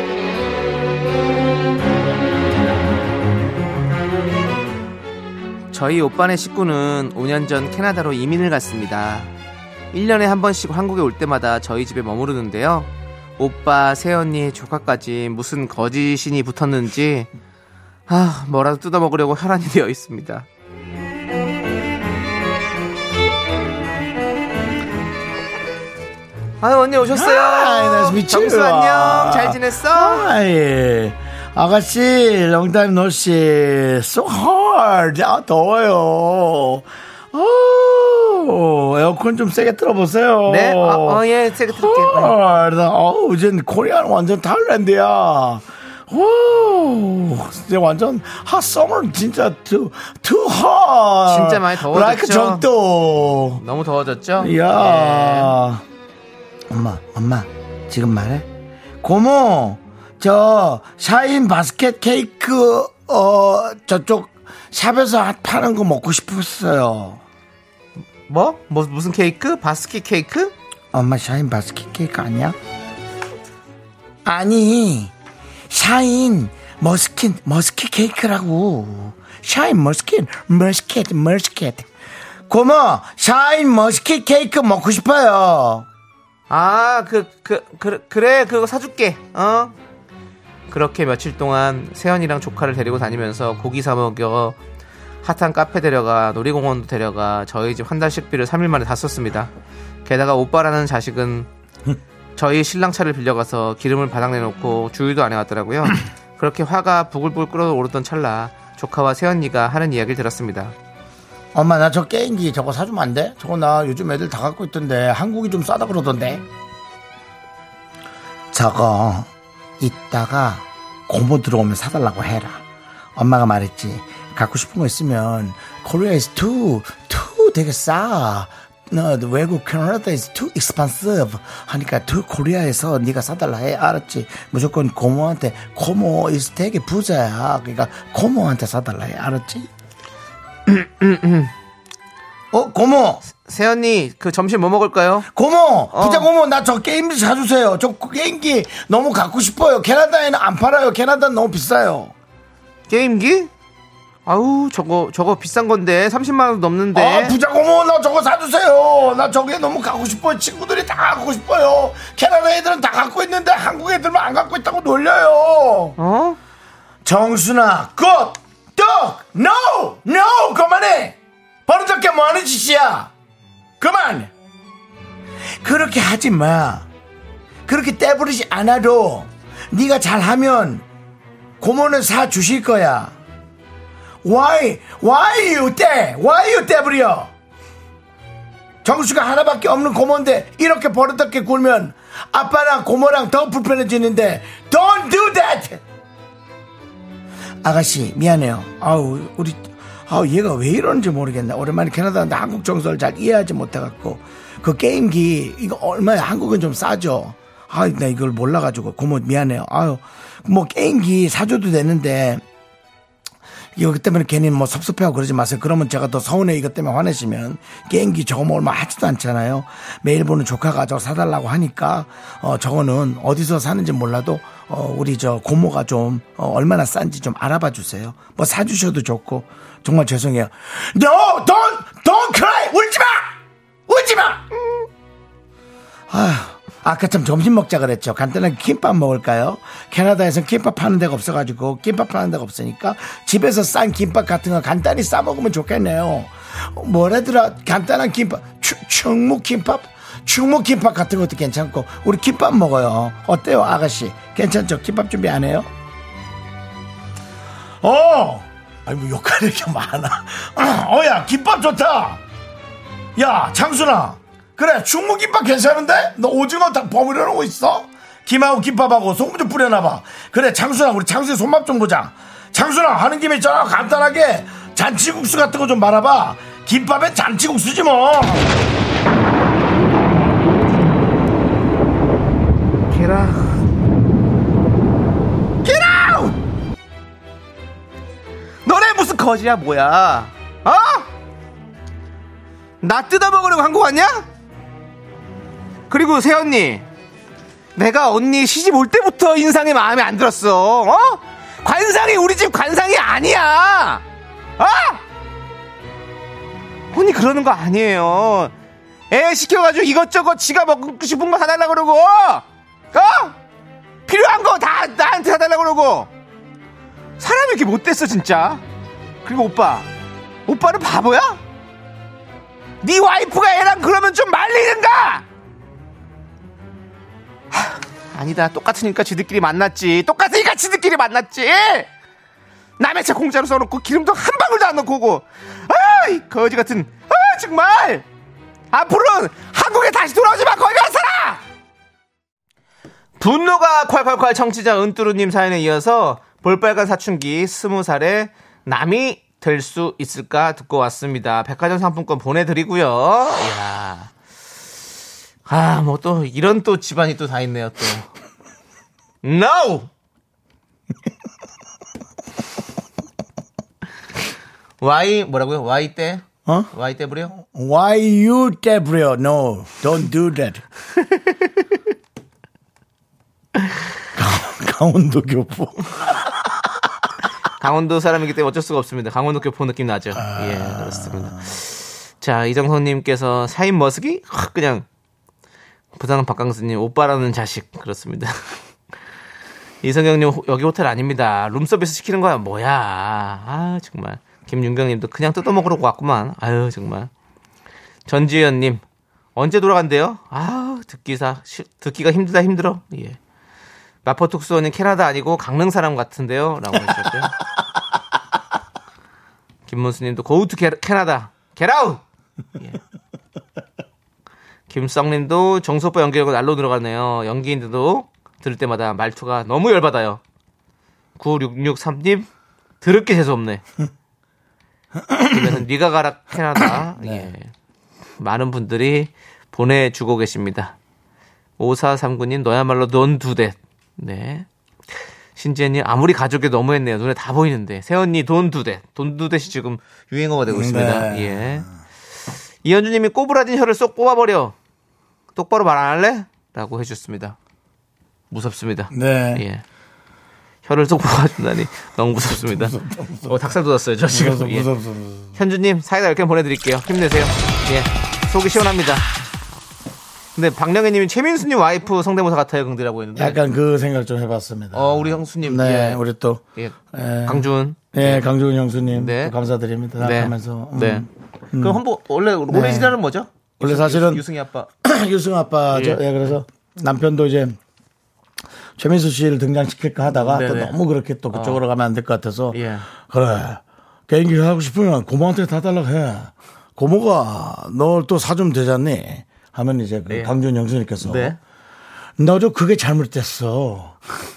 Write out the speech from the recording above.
저희 오빠네 식구는 5년 전 캐나다로 이민을 갔습니다. 1년에 한 번씩 한국에 올 때마다 저희 집에 머무르는데요. 오빠, 새언니, 조카까지 무슨 거짓신이 붙었는지 아, 뭐라도 뜯어먹으려고 혈안이 되어 있습니다. 아유 언니 오셨어요. 아이, nice to meet you. 정수 안녕. 잘 지냈어? 아, 예. 아가씨, long time no see. So hard. 아, 더워요. 오, 에어컨 좀 세게 틀어보세요. 네. 어예 세게 들을게요. 헐, 어, 이젠 코리안 완전 탈랜드야. 오, 진짜 완전 핫썸을 진짜 too too hot. 진짜 많이 더워졌죠? Like 적도. 너무 더워졌죠? 예. 이야. 네. 엄마, 엄마, 지금 말해? 고모, 저, 샤인 바스켓 케이크, 어, 저쪽, 샵에서 파는 거 먹고 싶었어요. 예. 뭐? 뭐 무슨 케이크? 바스키 케이크? 엄마, 샤인 바스켓 케이크 아니야? 아니, 샤인, 머스킨, 머스키 케이크라고. 샤인, 머스킨, 머스켓, 머스켓. 고모, 샤인 머스키 케이크 먹고 싶어요. 아, 그, 그, 그, 그래, 그거 사줄게, 어? 그렇게 며칠 동안 세연이랑 조카를 데리고 다니면서 고기 사먹여 핫한 카페 데려가 놀이공원도 데려가 저희 집 한 달 식비를 3일 만에 다 썼습니다. 게다가 오빠라는 자식은 저희 신랑 차를 빌려가서 기름을 바닥 내놓고 주유도 안 해왔더라고요. 그렇게 화가 부글부글 끓어오르던 찰나 조카와 세연이가 하는 이야기를 들었습니다. 엄마 나 저 게임기 저거 사주면 안 돼? 저거 나 요즘 애들 다 갖고 있던데 한국이 좀 싸다 그러던데 저거 이따가 고모 들어오면 사달라고 해라 엄마가 말했지 갖고 싶은 거 있으면 코리아에서 투, 투 되게 싸 너, 외국 캐나다에서 too expensive 하니까 투 코리아에서 네가 사달라 해 알았지 무조건 고모한테 고모 is 되게 부자야 그러니까 고모한테 사달라 해 알았지 어 고모 세연이, 그 점심 뭐 먹을까요? 고모 부자 고모 나 저 게임기 사주세요 저 게임기 너무 갖고 싶어요 캐나다에는 안 팔아요 캐나다는 너무 비싸요 게임기? 아우 저거 저거 비싼 건데 30만 원 넘는데 아 부자 고모 나 저거 사주세요 나 저게 너무 갖고 싶어요 친구들이 다 갖고 싶어요 캐나다 애들은 다 갖고 있는데 한국 애들만 안 갖고 있다고 놀려요 어? 정순아 굿! 떡! 노! 노! 그만해! 버릇없게 뭐하는 짓이야 그만 그렇게 하지 마 그렇게 떼부리지 않아도 네가 잘하면 고모는 사 주실 거야 why why you 떼 why you 떼부려 정수가 하나밖에 없는 고모인데 이렇게 버릇없게 굴면 아빠랑 고모랑 더 불편해지는데 don't do that 아가씨 미안해요. 아우 우리 아우 얘가 왜 이러는지 모르겠네. 오랜만에 캐나다인데 한국 정서를 잘 이해하지 못해갖고 그 게임기 이거 얼마야? 한국은 좀 싸죠. 아나 이걸 몰라가지고 고모 미안해요. 아유 뭐 게임기 사줘도 되는데 이거 때문에 괜히 뭐 섭섭해하고 그러지 마세요. 그러면 제가 더 서운해 이것 때문에 화내시면 게임기 저거 뭐 얼마 하지도 않잖아요. 매일 보는 조카가 저거 사달라고 하니까 어 저거는 어디서 사는지 몰라도 어 우리 저 고모가 좀 어, 얼마나 싼지 좀 알아봐 주세요. 뭐 사주셔도 좋고 정말 죄송해요. No, don't, don't cry, 울지 마, 울지 마. 아휴, 아까 참 점심 먹자 그랬죠. 간단하게 김밥 먹을까요? 캐나다에선 김밥 파는 데가 없어가지고 김밥 파는 데가 없으니까 집에서 싼 김밥 같은 거 간단히 싸 먹으면 좋겠네요. 어, 뭐라더라 간단한 김밥 추, 충무 김밥 충무 김밥 같은 것도 괜찮고 우리 김밥 먹어요. 어때요 아가씨? 괜찮죠? 김밥 준비 안 해요? 어! 아니 뭐 욕할 게 많아. 어야 김밥 좋다. 야, 창순아. 그래, 충무김밥 괜찮은데? 너 오징어 다 버무려놓고 있어? 김하고 김밥하고 소금 좀 뿌려놔봐. 그래, 창순아, 우리 창순이 손맛 좀 보자. 창순아, 하는 김에 있잖아. 간단하게 잔치국수 같은 거 좀 말아봐. 김밥엔 잔치국수지 뭐. 계라. 계라! 너네 무슨 거지야 뭐야? 어? 나 뜯어먹으려고 한 거 같냐? 그리고 세언니 내가 언니 시집 올 때부터 인상이 마음에 안 들었어 어? 관상이 우리 집 관상이 아니야 어? 언니 그러는 거 아니에요 애 예, 시켜가지고 이것저것 지가 먹고 싶은 거 사달라 그러고 어? 필요한 거 다 나한테 사달라 그러고 사람이 이렇게 못됐어 진짜 그리고 오빠 오빠는 바보야? 네 와이프가 애랑 그러면 좀 말리는가? 아니다 똑같으니까 지들끼리 만났지 똑같으니까 지들끼리 만났지 남의 차 공짜로 써놓고 기름도 한 방울도 안 넣고 오고 아이 거지 같은 아 정말 앞으로는 한국에 다시 돌아오지 마 거기 안 살아 분노가 콸콸콸 청취자 은뚜루님 사연에 이어서 볼빨간 사춘기 스무 살에 남이 될 수 있을까 듣고 왔습니다 백화점 상품권 보내드리고요 이야. 아, 뭐 또 이런 또 집안이 또 다 있네요, 또. No! Y 뭐라고요? Y 때? 어? Y 때 부려? Why you devil? No, don't do that. 강- 강원도 교포. 강원도 사람이기 때문에 어쩔 수가 없습니다. 강원도 교포 느낌 나죠. 예, 그렇습니다. 자, 이정선님께서 사인 머스기? 확 그냥 부산 박강수님 오빠라는 자식 그렇습니다. 이성경님 호- 여기 호텔 아닙니다. 룸서비스 시키는 거야 뭐야? 아 정말 김윤경님도 그냥 뜯어먹으러 왔구만. 아유 정말 전지현님 언제 돌아간대요? 아 듣기사 시- 듣기가 힘들다 힘들어. 예. 마포특수원이 캐나다 아니고 강릉 사람 같은데요? 라고 해주셨고요. 김문수님도 고우투 캐나다 겟아웃! 예. 김성님도 정소빠 연기력은 날로 들어가네요. 연기인데도 들을 때마다 말투가 너무 열받아요. 9663님 드럽게 재수없네. 그러면 니가 가라 캐나다. 예. 많은 분들이 보내주고 계십니다. 5439님 너야말로 돈두댓 네. 신지혜님 아무리 가족이 너무했네요. 눈에 다 보이는데 세언니 돈두댓 돈두댓이 지금 유행어가 되고 있습니다. 네. 예. 이현주님이 꼬부라진 혀를 쏙 뽑아버려. 똑바로 말 안 할래? 라고 해주셨습니다. 무섭습니다. 네. 예. 혀를 쏙 뽑아준다니 너무 무섭습니다. 어, 닭살 돋았어요. 저 지금. 무섭소, 예. 무섭소, 무섭소. 현주님 사이다 10개 보내드릴게요 힘내세요 예 속이 시원합니다 근데 박령애님이 최민수님 와이프 성대모사 같아요 긍디라고 했는데 약간 그 생각 좀 해봤습니다. 예. 어 우리 형수님 네, 예. 우리 또 예. 예. 강준 예, 강종훈 형수님 네. 또 감사드립니다. 네. 하면서 음. 네. 음. 네. 그럼 헌보 원래 오리지널은 뭐죠? 원래 사실은 유승희 아빠 유승 아빠죠. 예. 예, 그래서 남편도 이제 최민수 씨를 등장시킬까 하다가 또 네네. 어. 너무 그렇게 또 그쪽으로 가면 안 될 것 같아서 예. 그래 개인기를 하고 싶으면 고모한테 다 달라고 해. 고모가 널 또 사주면 되잖니. 하면 이제 그 예. 강준 영수님께서 네. 너도 그게 잘못됐어.